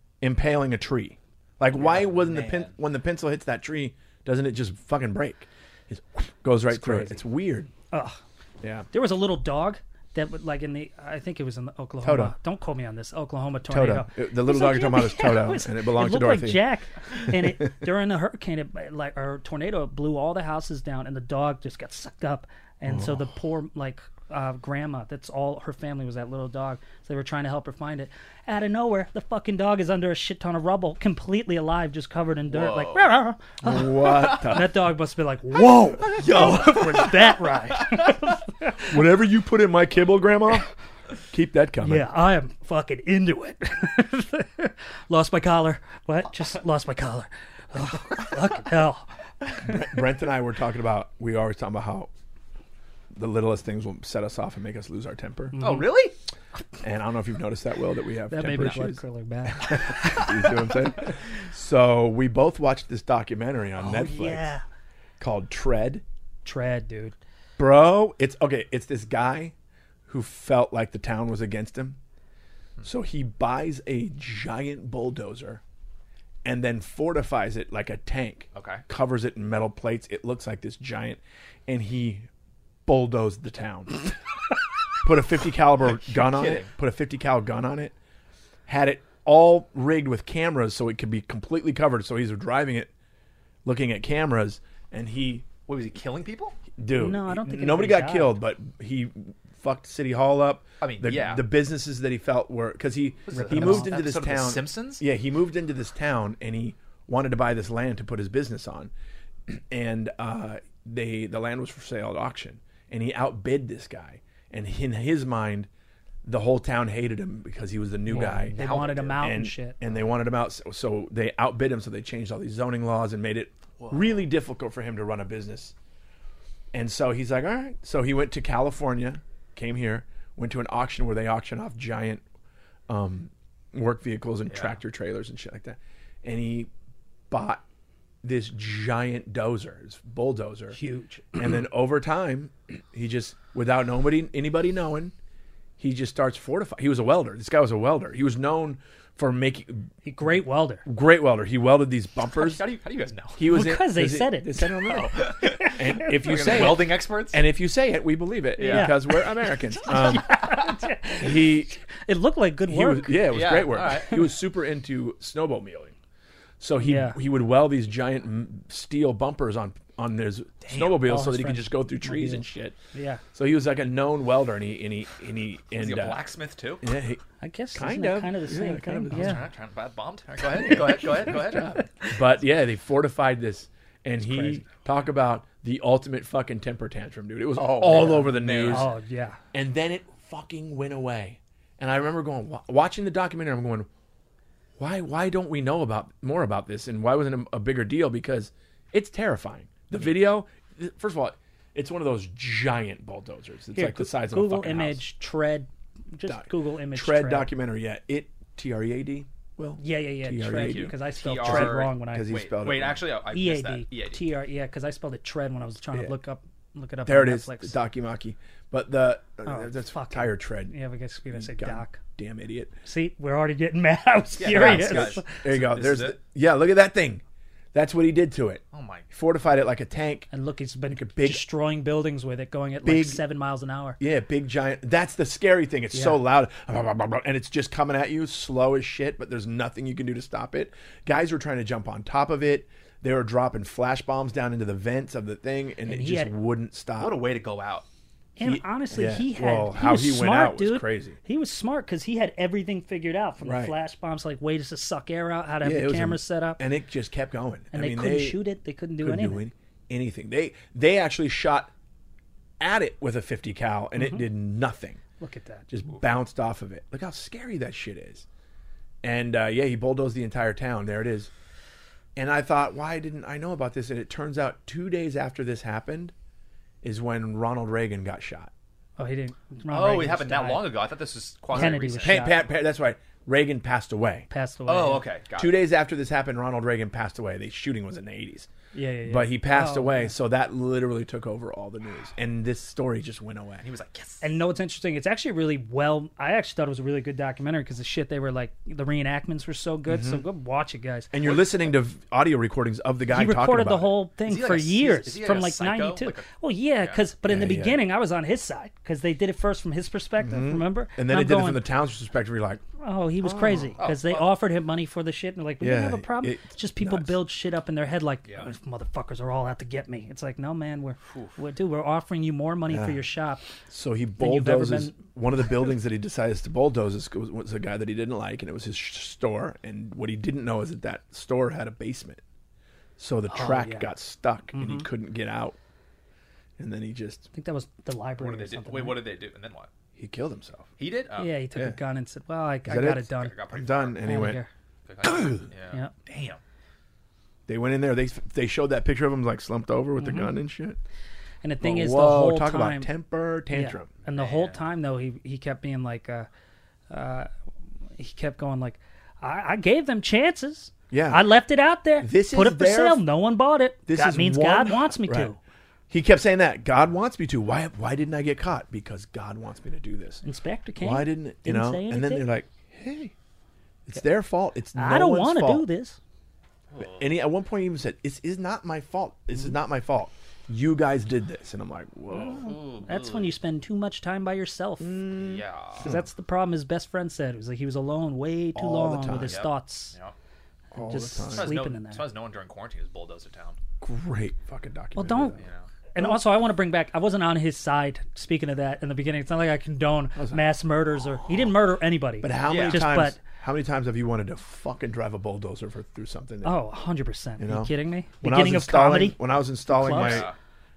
impaling a tree. Like why wasn't the pen man. when the pencil hits that tree, doesn't it just fucking break? It whoosh, goes right through it. crazy. It's weird. Ugh. Yeah. There was a little dog that would like in the I think it was in the Oklahoma. Toto. Don't quote me on this Oklahoma tornado. Toto. It- the little dog you're talking about is Toto, and it belonged belongs to Like Dorothy. Jack, and it, during the hurricane, it it, like or tornado, it blew all the houses down, and the dog just got sucked up, and so the poor like. Uh, grandma, that's all her family was that little dog. So they were trying to help her find it. Out of nowhere, the fucking dog is under a shit ton of rubble, completely alive, just covered in dirt. Like, "Rah, rah, rah." What the that dog must be like, whoa, yo? was that right? Whatever you put in my kibble, Grandma, keep that coming. Yeah, I am fucking into it. lost my collar. What? Just lost my collar. Oh, fucking hell. Brent and I were talking about. We always talking about how the littlest things will set us off and make us lose our temper. Mm-hmm. Oh, really? And I don't know if you've noticed that, Will, that we have That made temper me issues. blood curling back. You see what I'm saying? So we both watched this documentary on Netflix Oh, yeah. called Tread. Trad, dude. Bro, it's okay, it's this guy who felt like the town was against him. So he buys a giant bulldozer and then fortifies it like a tank. Okay. Covers it in metal plates. It looks like this giant and he bulldozed the town. put a 50 caliber gun on it. kidding. Put a 50 cal gun on it. Had it all rigged with cameras so it could be completely covered so he's driving it looking at cameras and he What was he killing people? dude. No, I don't think nobody anybody got died. killed, but he fucked City Hall up. I mean, the, yeah. the businesses that he felt were because he it the he moved Simpsons into this episode of The town. Simpsons? Yeah, he moved into this town and he wanted to buy this land to put his business on, and uh, they the land was for sale at auction, and he outbid this guy, and in his mind. The whole town hated him because he was the new guy They wanted him out and, and shit. and they wanted him out, so, so they outbid him. So they changed all these zoning laws and made it really difficult for him to run a business. And so he's like, all right. So he went to California, came here, went to an auction where they auction off giant um, work vehicles and tractor trailers and shit like that. And he bought this giant dozer, this bulldozer, Huge. and then over time, he just without nobody anybody knowing, he just starts fortifying. He was a welder. This guy was a welder. He was known for making He great welder. great welder. He welded these bumpers. How do you, how do you guys know? He was Because they said it. They said it on the radio. and if Fucking you say it, welding experts? and if you say it, we believe it Yeah. because we're Americans. Um, he It looked like good he was work. yeah, it was Yeah, great work. all right. He was super into snowmobiling, so he Yeah. he would weld these giant m- steel bumpers on on his snowmobiles all so that his he could friends just go through trees and shit. Yeah. So he was like a known welder, and he and he and he and Is he a uh, blacksmith too? yeah, he- I guess Kind kind of of. kind of the Yeah, same kind thing. of. yeah. Trying to buy bombed. All right, go ahead. Go ahead. Go ahead. Go ahead. but yeah, they fortified this, and he talk about the ultimate fucking temper tantrum, dude. It was all over the news. Oh yeah. and then it fucking went away. And I remember going wa- watching the documentary. I'm going, why? Why don't we know about more about this? And why wasn't it a, a bigger deal? Because it's terrifying. The video, th- first of all, it's one of those giant bulldozers. It's like the size of Google a fucking house. image tread. Just Doc- E Google image Tread, tread. documentary. Yeah, it T R E A D. Well, Yeah, yeah, yeah. TREAD. Tread because I spelled TR tread wrong when I E 'cause he Wait, spelled wait. it. wrong. Actually, I, I missed that. E EAD. E EAD. TR, yeah, because I spelled it tread when I was trying to look up look it up. there on it is, Netflix. Oh, Documaki. But the uh, that's fuck it. tire tread. Yeah, I guess we gotta say God doc. Damn idiot. See, we're already getting mad. I was Yeah, furious. guys, guys. There you go. This There's is the, it? yeah. Look at that thing. That's what he did to it. Oh my. Fortified it like a tank. And look, he's been big- destroying buildings with it, going at Big- like seven miles an hour. Yeah, big giant. That's the scary thing. It's so Yeah. loud, and it's just coming at you, slow as shit. But there's nothing you can do to stop it. Guys were trying to jump on top of it. They were dropping flash bombs down into the vents of the thing, and, it he just had- wouldn't stop. What a way to go out. And He- honestly, yeah. he had Well, he how was he went smart, out was dude. crazy. He was smart because he had everything figured out from Right. the flash bombs, like ways to suck air out, how to have Yeah, it the was a- cameras set up, and, and it just kept going. I they mean, couldn't shoot it. They couldn't do couldn't anything. do any- anything. They they actually shot at it with a 50 cal, and Mm-hmm. it did nothing. Look at that. just bounced off of it. Look how scary that shit is. And uh, yeah, he bulldozed the entire town. There it is. And I thought, why didn't I know about this? And it turns out two days after this happened is when Ronald Reagan got shot. oh, he didn't. Oh, it happened that long ago. I thought this was quasi Kennedy was recent. Pa- shot. pa- pa- that's right. Reagan passed away. Passed away. Oh, okay. Got Two it. days after this happened, Ronald Reagan passed away. The shooting was in the 80s. Yeah, yeah, yeah. But he passed Oh, away, so that literally took over all the news, and this story just went away. He was like, yes. And no, it's interesting. It's actually really well. I actually thought it was a really good documentary because the shit they were like, the reenactments were so good. Mm-hmm. So go watch it, guys. and you're listening to v- audio recordings of the guy he talking recorded about the it. whole thing he like for a- is- years is he like from a like psycho? 92 Like a- well yeah because but in the Yeah, yeah. beginning i was on his side because they did it first from his perspective remember And then I'm it did it going, from the town's perspective. You're like, oh he was crazy because they offered him money for the shit and they're like we Yeah, don't have a problem it- it's just people nuts. build shit up in their head like Yeah. "Oh, these motherfuckers are all out to get me it's like no man we're, we're dude we're offering you more money for your shop so he you've ever bulldozes been- one of the buildings that he decides to bulldoze is, was, was a guy that he didn't like, and it was his sh- store. And what he didn't know is that that store had a basement, so the track Oh, yeah. Mm-hmm. got stuck and he couldn't get out. And then he just i think that was the library What or did they do? something, Wait, right? what did they do? And then what? he killed himself. He did? Oh, yeah he took Yeah. a gun and said well i, I got that it, it? done I got I'm pretty done. And he Outta went. here. yeah. Yeah. Damn. They went in there. They they showed that picture of him like slumped over with the gun and shit. and the Mm-hmm. thing But is the whoa, whole talk time about temper tantrum. Yeah. And the whole time though, he he kept being like, uh, uh, he kept going like, I, I gave them chances. Yeah. I left it out there. This put is it for their- sale. No one bought it. This that is means one- God wants me Right. to. He kept saying that God wants me to. Why? Why didn't I get caught? Because God wants me to do this. Inspector came. Why didn't it- you know? say and then they're anything. like, "Hey, it's their fault. It's no I don't want to do this. And he, at one point, he even said, "This is not my fault. This is not my fault. You guys did this." And I'm like, "Whoa, That's when you spend too much time by yourself. Mm. Yeah. 'Cause that's the problem. His best friend said it was like he was alone way too All the long time. with his Yep. thoughts, Yeah. all just the time. As far as sleeping no, in As there. far as no one during quarantine is bulldozer town. Great fucking documentary." Well, don't. though. And also, I want to bring back. I wasn't on his side. Speaking of that, in the beginning, it's not like I condone mass murders or he didn't murder anybody. But how many Just times? but- how many times have you wanted to fucking drive a bulldozer for, through something? That, Oh, 100 percent. Are know? you kidding me? when I was Beginning of installing- comedy. When I was installing Clubs? Oh, my,